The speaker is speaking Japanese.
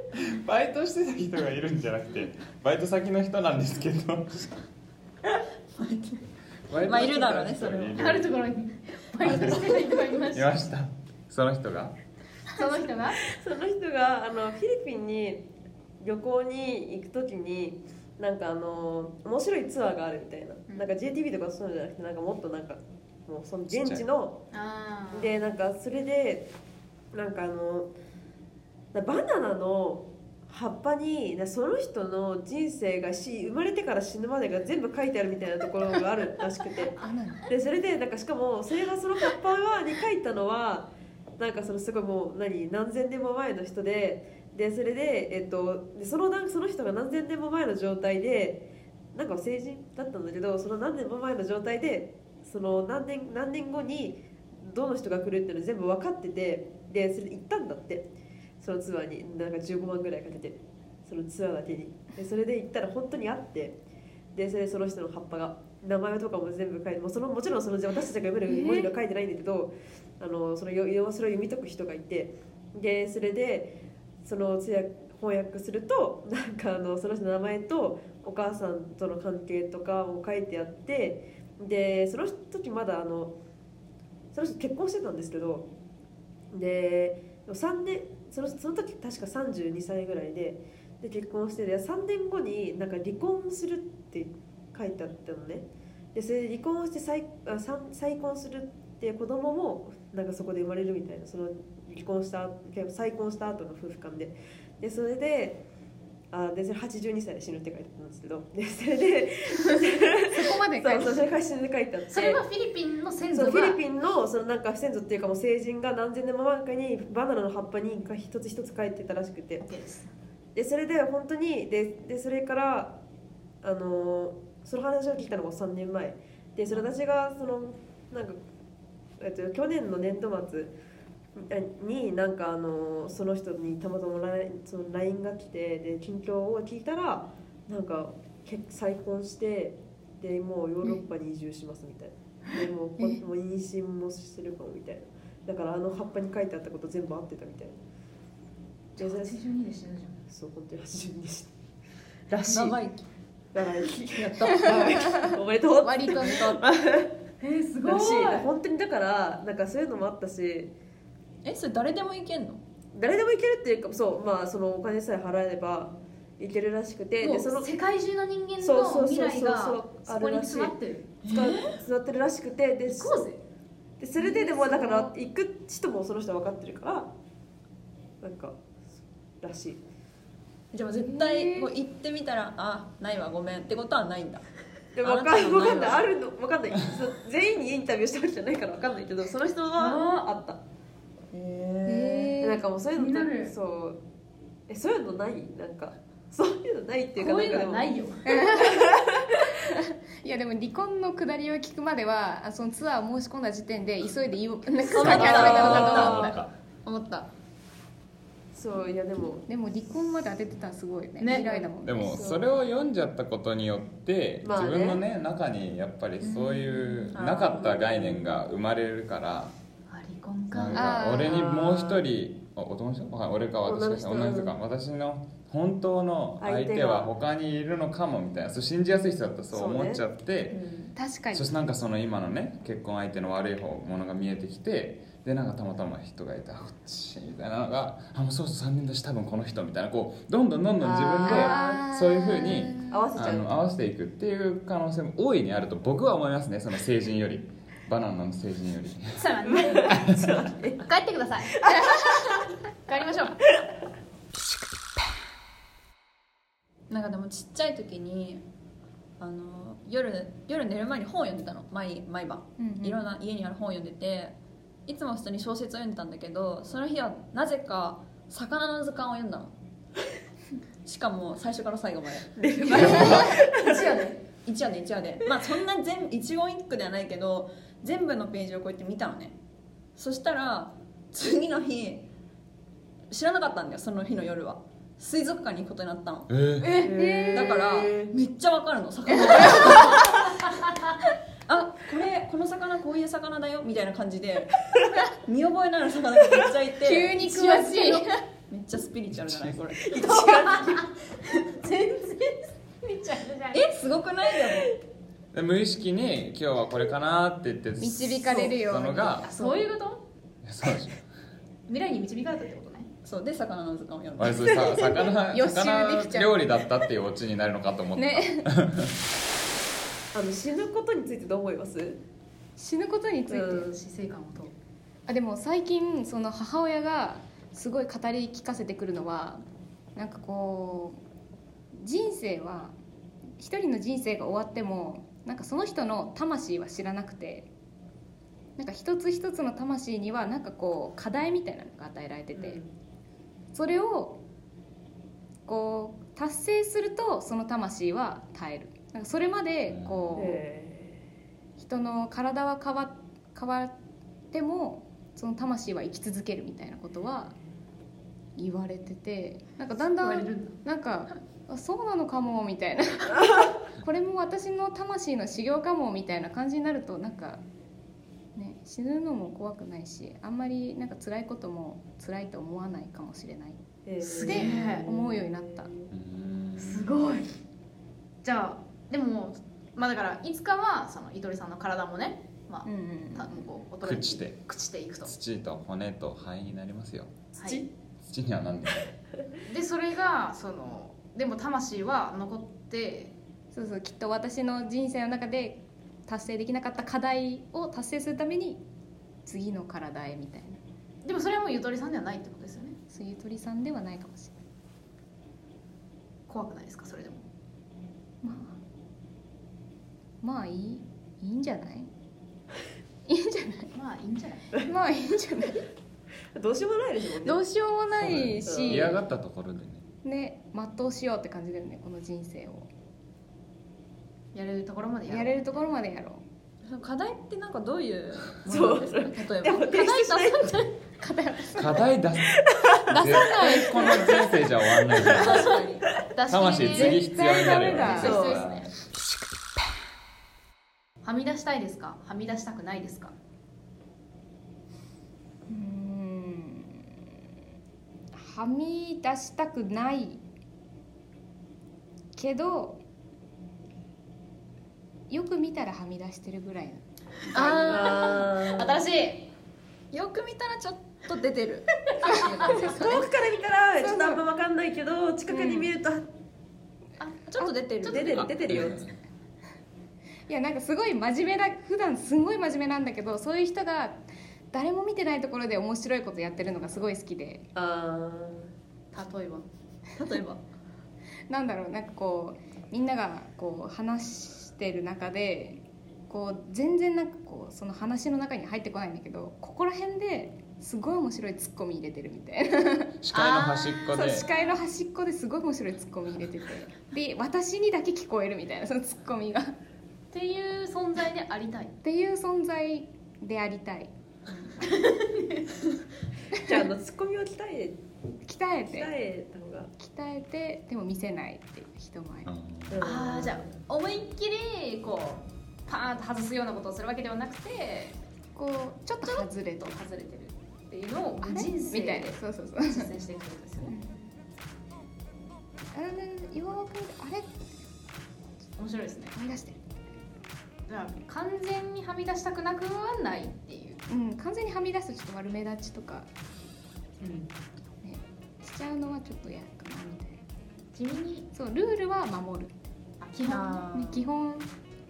バイトしてた人がいるんじゃなくてバイト先の人なんですけどバイト まあいるだろうねそれはあるところにバイトしてる人がいましいましたその人がたその人がその人があのフィリピンに旅行に行く時になんかあの面白いツアーがあるみたいな,、うんなんか JTB とかそういうのじゃなくてなんかもっとなんかもうその現ちっちゃ地いのあーでなんかそれでなんかあのなバナナの葉っぱになその人の人生がし生まれてから死ぬまでが全部書いてあるみたいなところがあるらしくてでそれでなんかしかもそれがその葉っぱはに書いたのはなんかそのすごいもう何何千年も前の人ででそれで,、えっと、でそのなんその人が何千年も前の状態でなんか成人だったんだけどその何年も前の状態でその何年何年後にどの人が来るっていうの全部分かっててでそれ行ったんだってそのツアーになんか15万ぐらいかけてそのツアーだけにでそれで行ったら本当にあってでそれでその人の葉っぱが名前とかも全部書いてもうそのもちろんその字私たちが読める文字が書いてないんだけど、あのそのよ様子を読み解く人がいてでそれでその通訳翻訳するとなんかあのその人の名前とお母さんとの関係とかを書いてあってでその時まだあのその人結婚してたんですけどで3年そのその時確か32歳ぐらいでで結婚してで3年後になんか離婚するって書いてあったのねでそれで離婚して再あ再再婚するって子供もなんかそこで生まれるみたいなその離婚した再婚した後の夫婦間ででそれであでそれ82歳で死ぬって書いてあったんですけどでそれで そこまで書いてあそうるそうそれから死ぬって書いてあってそれはフィリピンの先祖そうがフィリピンのそのなんか先祖っていうかもう成人が何千年も前かにバナナの葉っぱに一つ一つ書いてたらしくて OK ですでそれで本当にででそれからあのーその話を聞いたのが3年前でそれ私がそのなんか、えっと、去年の年度末になんかあのーその人にたまたま LINE その LINE が来てで近況を聞いたらなんか結再婚してでもうヨーロッパに移住しますみたいなでもうこえもう妊娠もしてるかもみたいなだからあの葉っぱに書いてあったこと全部合ってたみたいな。でそれ82で死ぬじゃそう本当に初めてしたらしい長生き長生きやったおめでとう割とねんえー、すごいらしい本当にだからなんかそういうのもあったしえそれ誰でもいけんの誰でもいけるっていうかそうまあそのお金さえ払えばいけるらしくてもでうその世界中の人間そうそのうそう未来そうがそうそこに詰まってる使う座ってるらしくてで行こうぜでそれででもだから行く人もその人は分かってるからなんからしいじゃあ絶対こう行ってみたらあないわごめんってことはないんだであわなかたのんわかなんないいわあるのわかんないそう全員にインタビューしたわけじゃないからわかんないけどその人はあったへえーなんかもうそういうの気になるそうえそういうのないなんか そういうのないっていうかこういうのんはかないよいやでも離婚のくだりを聞くまではあそのツアーを申し込んだ時点で急いで言おうなんか書き始めたのかなんとか思った思ったそういやでもでも離婚まで当ててたのすごいねね未来だもんでねもそれを読んじゃったことによってまあ自ね分のね中にやっぱりそういうなかった概念が生まれるからあ離婚なんかかあー俺にもう一人あ男の人はい俺か私か女の女の人人か私の本当の相手は他にいるのかもみたいなそう信じやすい人だったらそう思っちゃって。確かにそしてなんかその今のね結婚相手の悪い方ものが見えてきてでなんかたまたま人がいたこっちみたいなのがあもうそうそう3年だし多分この人みたいなこうどんどんどんどん自分であーそういう風に合わせちあゃうの合わせていくっていう可能性も大いにあると僕は思いますねその成人よりバナナの成人よりそうだね 帰ってください帰りましょうなんかでもちっちゃい時にあの夜夜寝る前に本読んでたの毎毎晩、うんうんいろんな家にある本読んでていつも普通に小説を読んでたんだけどその日はなぜか魚の図鑑を読んだ のしかも最初から最 後まで 一夜で一話で一話でまあそんな全一言一句ではないけど全部のページをこうやって見たのねそしたら次の日知らなかったんだよその日の夜は水族館に行くことになったのえー、えだからめっちゃわかるの魚あこれこの魚こういう魚だよみたいな感じで見覚えのある魚がめっちゃいて急に詳しい一夜漬けのめっちゃスピリチュアルじゃないこれ全然見ちゃうじゃんえすごくないでもで無意識に今日はこれかなって言って導かれるようにそのがあそういうこといやそうでし ょ未来に導かれたってことねそうで魚の図鑑を読んあだれそれさ予魚習できちゃ魚う料理だったっていうオチになるのかと思った、ねあの死ぬことについてどう思います 死ぬことについて、うん死生観を問うあでも最近その母親がすごい語り聞かせてくるのはなんかこう人生は一人の人生が終わってもなんかその人の魂は知らなくてなんか一つ一つの魂にはなんかこう課題みたいなのが与えられてて、それをこう達成するとその魂は耐えるなんかそれまでこう、え人の体は変わ変わってもその魂は生き続けるみたいなことは言われててなんかだんだ言われるんんなんかあそうなのかも みたいなこれも私の魂の修行かもみたいな感じになるとなんか、ね、死ぬのも怖くないしあんまりなんか辛いことも辛いと思わないかもしれないっえーすげてえ思うようになったすごいじゃあでもまあだからいつかはそのいとりさんの体もね、まうんうんあ、たこう朽ちて朽ちていくと、は土と骨と灰になりますよい、土にはなんでも でそれがそのでも魂は残ってそうそうきっと私の人生の中で達成できなかった課題を達成するために次の体へみたいなでもそれはもうゆとりさんではないってことですよねそういう鳥さんではないかもしれない。怖くないですかそれでもまあまあいいいいんじゃない いいんじゃまあいいんじゃないないまあいいんじゃないどうしようもないですもんねどうしようもないそうだよし嫌がったところでねね全うしようって感じだよねこの人生をやれるところまでやろやうれるところまでやろう課題ってなんかどういうそう例えばでも提出しない課題 出す絶対この人生じゃ終わんない じゃん確かに出し切魂り次で必要になるよ絶対ダメだそうそうそうですはみ出したいですかはみ出したくないですかうーんはみ出したくないけどよく見たらはみ出してるぐらいああ新しいいよく見たらちょっと出てるー遠くから見たらちょっとあんま分かんないけど近くに見るとちょっと出てる出てる出てるよいやなんかすごい真面目だ普段すごい真面目なんだけどそういう人が誰も見てないところで面白いことやってるのがすごい好きであ例えば例 えばなんだろうなんかこうみんながこう話してる中でこう全然なんかこうその話の中に入ってこないんだけどここら辺ですごい面白いツッコミ入れてるみたいな視界の端っこそうで視界の端っこですごい面白いツッコミ入れててで私にだけ聞こえるみたいなそのツッコミが。っっていう存在でありたいていう存在でありたいーじゃああのツッコミを鍛え鍛え鍛てえた方が鍛えてでも見せないっていう人前うんああじゃあ思いっきりこうパーンと外すようなことをするわけではなくてこうちょっと外れちょとっと外れてるっていうのをあれ人生みたいなでそうそうそう実践していくってことですよねあれよーく見てあれ面白いですね思い出してるじゃあ完全にはみ出したくなくはないっていう、うん完全にはみ出すとちょっと悪目立ちとかしちゃうのはちょっと嫌かなみたいな地味にそうルールは守る、あ基本ね、基本